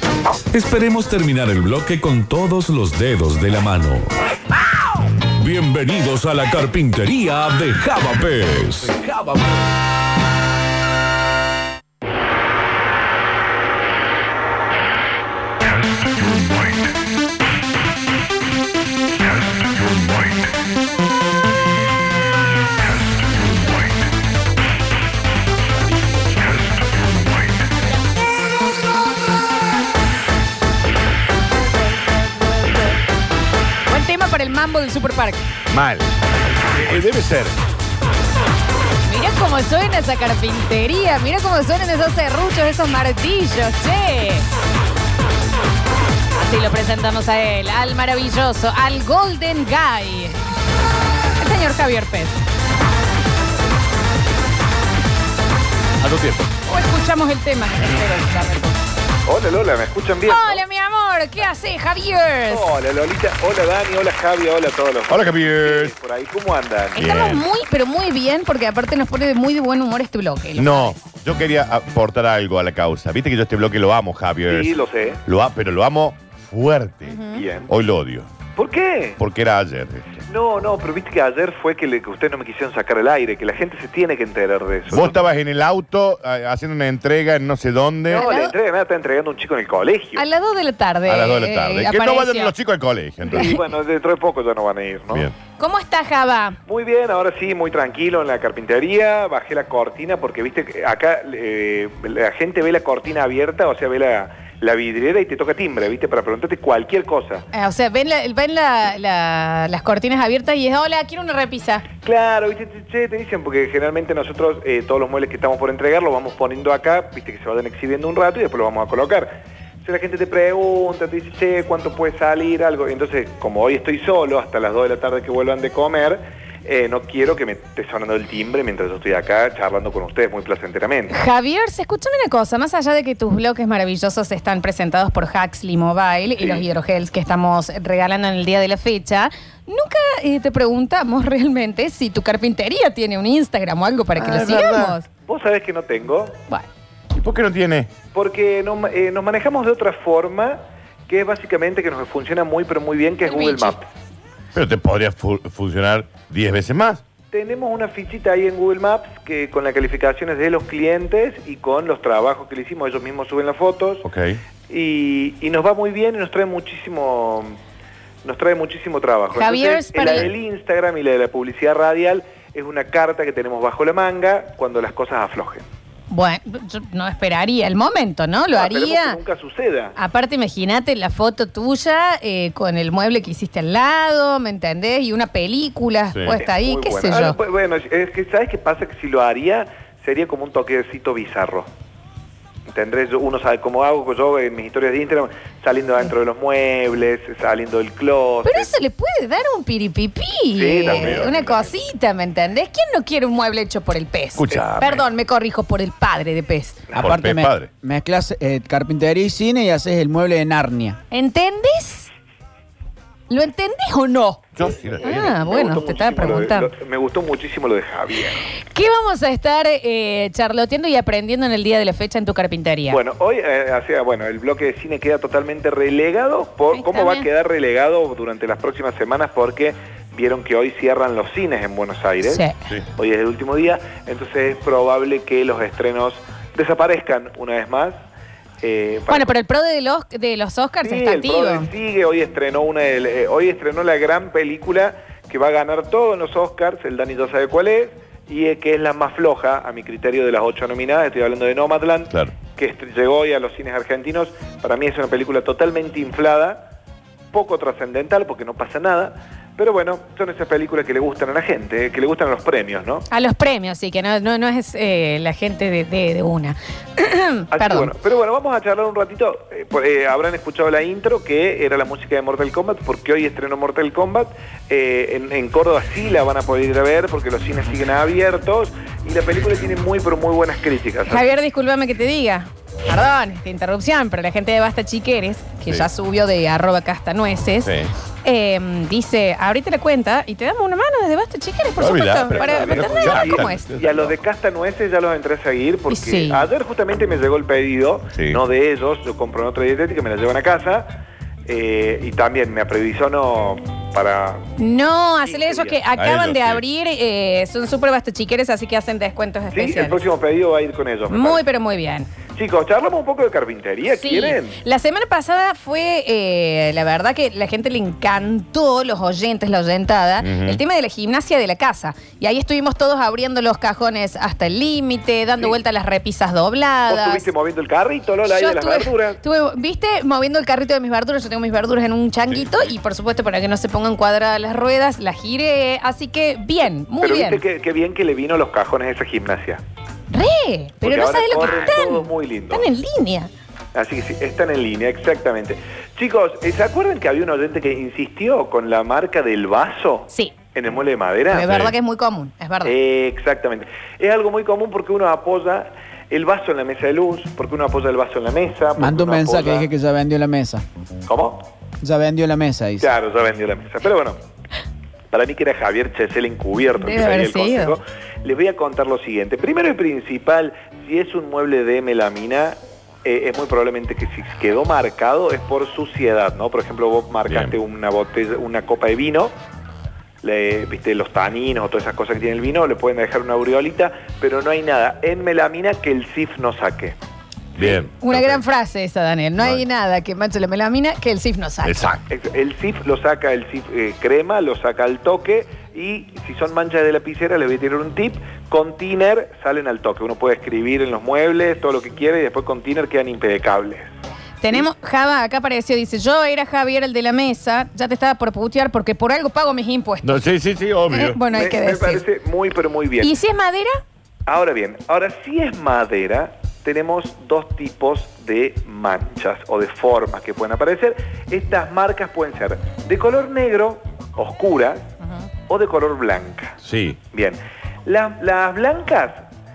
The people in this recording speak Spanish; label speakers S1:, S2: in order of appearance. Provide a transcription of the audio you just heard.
S1: Esperemos terminar el bloque con todos los dedos de la mano. Bienvenidos a la carpintería de Javapes.
S2: Buen tema para el mambo del Superpark.
S3: Mal. Eh, debe ser.
S2: Mira cómo suena esa carpintería, mira cómo suenan esos serruchos, esos martillos, che. Así lo presentamos a él, al maravilloso, al Golden Guy, el señor Javier Pez.
S3: A tu tiempo.
S2: O escuchamos el tema.
S3: Hola Lola, ¿me escuchan bien?
S2: Hola, mi amor, ¿qué haces, Javier?
S3: Hola Lolita, hola Dani, hola Javi, hola a todos los
S4: Hola, Javier.
S3: por ahí. ¿Cómo andan?
S4: Bien.
S2: Estamos muy, pero muy bien, porque aparte nos pone de muy de buen humor este bloque. lo
S4: No, yo quería aportar algo a la causa. Viste que yo este bloque lo amo, Javier.
S3: Sí, lo sé.
S4: Lo a- pero lo amo fuerte.
S3: Bien.
S4: Hoy lo odio,
S3: ¿Por qué?
S4: porque era ayer.
S3: No, no, pero viste que ayer fue que, le- que ustedes no me quisieron sacar el aire, que la gente se tiene que enterar de eso.
S4: Vos estabas en el auto eh, haciendo una entrega en no sé dónde.
S3: No,
S2: Al
S3: la
S2: lado-
S3: entrega me la está entregando un chico en el colegio.
S2: A las 2 de la tarde.
S4: A las 2 de la tarde.
S2: eh,
S4: que no
S2: apareció.
S4: vayan los chicos al colegio, entonces.
S3: Y bueno, dentro de poco ya no van a ir, ¿no?
S4: Bien.
S2: ¿Cómo está Java?
S3: Muy bien, ahora sí, muy tranquilo en la carpintería. Bajé la cortina porque, viste, que acá eh, la gente ve la cortina abierta, o sea, ve la, la vidriera y te toca timbre, viste, para preguntarte cualquier cosa.
S2: Eh, o sea, ven, la- ven la- la- las cortinas abiertas y es, hola, quiero una repisa.
S3: Claro, viste, che, che, te dicen, porque generalmente nosotros eh, todos los muebles que estamos por entregar los vamos poniendo acá, viste, que se vayan exhibiendo un rato y después los vamos a colocar. Entonces la gente te pregunta, te dice, che, ¿cuánto puede salir? Algo. Entonces, como hoy estoy solo, hasta las 2 de la tarde que vuelvan de comer, eh, no quiero que me esté sonando el timbre mientras yo estoy acá charlando con ustedes muy placenteramente.
S2: Javier, se escúchame una cosa, más allá de que tus bloques maravillosos están presentados por Huxley Mobile y
S3: Sí.
S2: los hidrogels que estamos regalando en el día de la fecha, nunca eh, te preguntamos realmente si tu carpintería tiene un Instagram o algo para
S3: Ah,
S2: que lo sigamos.
S3: Vos sabés que no tengo,
S2: Bueno,
S4: ¿Y por qué no tiene?
S3: porque no ma- eh, nos manejamos de otra forma, que es básicamente que nos funciona muy, pero muy bien, que es
S2: El
S3: Google
S2: bicho.
S3: Maps.
S4: Pero te podría fu- funcionar 10 veces más.
S3: Tenemos una fichita ahí en Google Maps que con las calificaciones de los clientes y con los trabajos que le hicimos, ellos mismos suben las fotos
S4: Ok.
S3: y, y nos va muy bien y nos trae muchísimo nos trae muchísimo trabajo.
S2: Javier,
S3: Entonces,
S2: para-
S3: la del Instagram y la de la publicidad radial es una carta que tenemos bajo la manga cuando las cosas aflojen.
S2: bueno, yo no esperaría el momento, ¿no? Lo
S3: Ah, esperemos
S2: haría.
S3: que nunca suceda.
S2: Aparte, imagínate la foto tuya eh, con el mueble que hiciste al lado, ¿me entendés? Y una película
S4: Sí.
S2: puesta ahí,
S3: Muy
S2: qué
S3: bueno.
S2: sé
S3: Ah,
S2: yo.
S3: no, pues, bueno, es que ¿sabes qué pasa? Que si lo haría, sería como un toquecito bizarro. ¿Entendés? Yo- Uno sabe cómo hago pues yo en mis historias de Instagram, saliendo adentro de los muebles, saliendo del closet.
S2: Pero eso le puede dar un piripipí,
S3: Sí, también,
S2: eh, una
S3: también.
S2: cosita, ¿me entendés? ¿Quién no quiere un mueble hecho por el pez?
S4: Escúchame.
S2: Perdón, me corrijo, por el padre de pez.
S4: Por
S5: Aparte,
S4: Pez
S5: me-
S4: Padre.
S5: mezclas eh, carpintería y cine y haces el mueble de Narnia.
S2: ¿Entendés? ¿Lo entendés o no?
S4: Yo sí la tengo.
S2: Ah,
S3: Eh, Me
S2: bueno,
S3: gustó
S2: te estaba
S3: muchísimo lo de-
S2: preguntando.
S3: eh, lo- me gustó muchísimo lo de Javier.
S2: ¿Qué vamos a estar eh, charloteando y aprendiendo en el día de la fecha en tu carpintería?
S3: Bueno, hoy, eh, o sea, bueno, el bloque de cine queda totalmente relegado.
S2: Ahí
S3: Por,
S2: está,
S3: ¿Cómo va a
S2: bien.
S3: quedar relegado durante las próximas semanas? Porque vieron que hoy cierran los cines en Buenos Aires.
S2: Sí.
S4: Sí.
S3: Hoy es el último día, entonces es probable que los estrenos desaparezcan una vez más. Eh, para-
S2: Bueno, pero el pro de los, de los Oscars
S3: Sí,
S2: está
S3: el
S2: activo.
S3: Prode sigue, hoy estrenó una del- eh, hoy estrenó la gran película que va a ganar todo en los Oscars, el Dani ya sabe cuál es, y eh, que es la más floja, a mi criterio, de las ocho nominadas, estoy hablando de Nomadland,
S4: Claro.
S3: que est- llegó hoy a los cines argentinos, para mí es una película totalmente inflada, poco trascendental, porque no pasa nada, pero bueno, son esas películas que le gustan a la gente, eh, que le gustan a los premios, ¿no?
S2: A los premios, sí, que no, no, no es eh, la gente de, de- de una.
S3: Así que
S2: Mm, Perdón.
S3: Ah, bueno, pero bueno, vamos a charlar un ratito. Eh, por- eh, habrán escuchado la intro, que era la música de Mortal Kombat, porque hoy estrenó Mortal Kombat. Eh, en, en Córdoba sí la van a poder ir a ver, porque los cines siguen abiertos. Y la película tiene muy, pero muy buenas críticas.
S2: Javier, discúlpame que te diga. Perdón, esta interrupción, pero la gente de Basta Chiqueres, que
S4: Sí.
S2: ya subió de arroba castanueces,
S4: Sí.
S2: eh, eh, dice, ahorita la cuenta y te damos una mano desde Basta Chiqueres, por
S4: No,
S2: supuesto.
S4: Ah, mirá, pero-
S2: para
S4: pero-
S2: meterle
S4: ya,
S2: a ver cómo
S4: ya.
S2: es.
S3: Y a los de Casta Nueces ya los entré a seguir porque
S2: Sí.
S3: ayer justamente me llegó el pedido,
S4: Sí.
S3: no de ellos, yo compro en otra dietética, me la llevan a casa eh, y también me aprevisiono para...
S2: No, hacele ellos que
S3: días.
S4: A
S2: acaban
S4: ellos,
S2: de
S4: sí.
S2: abrir, eh, son súper Basta Chiqueres, así que hacen descuentos
S3: Sí, el
S2: especiales.
S3: próximo pedido va a ir con ellos. me
S2: Muy,
S3: parece.
S2: pero muy bien.
S3: Chicos, charlamos un poco de carpintería,
S2: Sí.
S3: ¿quieren?
S2: La semana pasada fue, eh, la verdad que la gente le encantó, los oyentes, la oyentada, el tema de la gimnasia de la casa. Y ahí estuvimos todos abriendo los cajones hasta el límite, dando
S3: Sí.
S2: vuelta a las repisas
S3: ¿Vos
S2: dobladas.
S3: estuviste moviendo el carrito, Lola, ahí de las verduras?
S2: estuve, viste, moviendo el carrito de mis verduras. Yo tengo mis verduras en un changuito y, por supuesto, para que no se pongan cuadradas las ruedas, las giré. Así que bien, muy
S3: pero
S2: bien.
S3: viste que, que bien que le vino los cajones a esa gimnasia.
S2: ¡Re! Pero
S3: Porque
S2: no
S3: ahora
S2: sabes lo que
S3: corren
S2: están.
S3: todos muy lindos.
S2: Están en línea.
S3: Así que sí, están en línea, exactamente. Chicos, eh, ¿se acuerdan que había un oyente que insistió con la marca del vaso?
S2: Sí.
S3: En el mueble de madera.
S2: es verdad que es muy común, es verdad.
S3: Eh, exactamente. Es algo muy común porque uno apoya el vaso en la mesa de luz, porque uno apoya el vaso en la mesa. porque
S5: Manda un
S3: uno
S5: mensaje,
S3: apoya-
S5: dije que ya vendió la mesa.
S3: ¿Cómo?
S5: Ya vendió la mesa, dice.
S3: Claro, ya vendió la mesa. Pero bueno, para mí que era Javier Chesel encubierto.
S2: Debe
S3: que traía
S2: haber
S3: el
S2: sido.
S3: consejo. Les voy a contar lo siguiente. Primero y principal, si es un mueble de melamina, eh, es muy probablemente que si quedó marcado es por suciedad, ¿no? Por ejemplo, vos marcaste
S4: Bien.
S3: una botella, una copa de vino, le, viste, los taninos o todas esas cosas que tiene el vino, le pueden dejar una aureolita, pero no hay nada en melamina que el CIF no saque.
S4: Bien.
S2: Una
S4: Ok.
S2: gran frase esa, Daniel. No,
S4: No
S2: hay
S4: hay.
S2: nada que manche la melamina que el CIF no saque.
S4: Exacto.
S3: Ex- El CIF lo saca el CIF eh, crema, lo saca al toque y si son manchas de lapicera les voy a tirar un tip, con tiner salen al toque. Uno puede escribir en los muebles, todo lo que quiere y después con tiner quedan impecables.
S2: Tenemos, Java, acá apareció, dice, yo era Javier el de la mesa, ya te estaba por putear porque por algo pago mis impuestos.
S4: No, sí, sí, sí,
S2: Eh,
S4: obvio.
S2: bueno, hay
S3: Me-
S2: que
S3: me,
S2: decir.
S3: parece muy pero muy bien.
S2: ¿Y si es madera?
S3: Ahora bien, ahora si es madera, tenemos dos tipos de manchas o de formas que pueden aparecer. Estas marcas pueden ser de color negro, oscura o de color blanca.
S4: Sí.
S3: Bien. La- las blancas,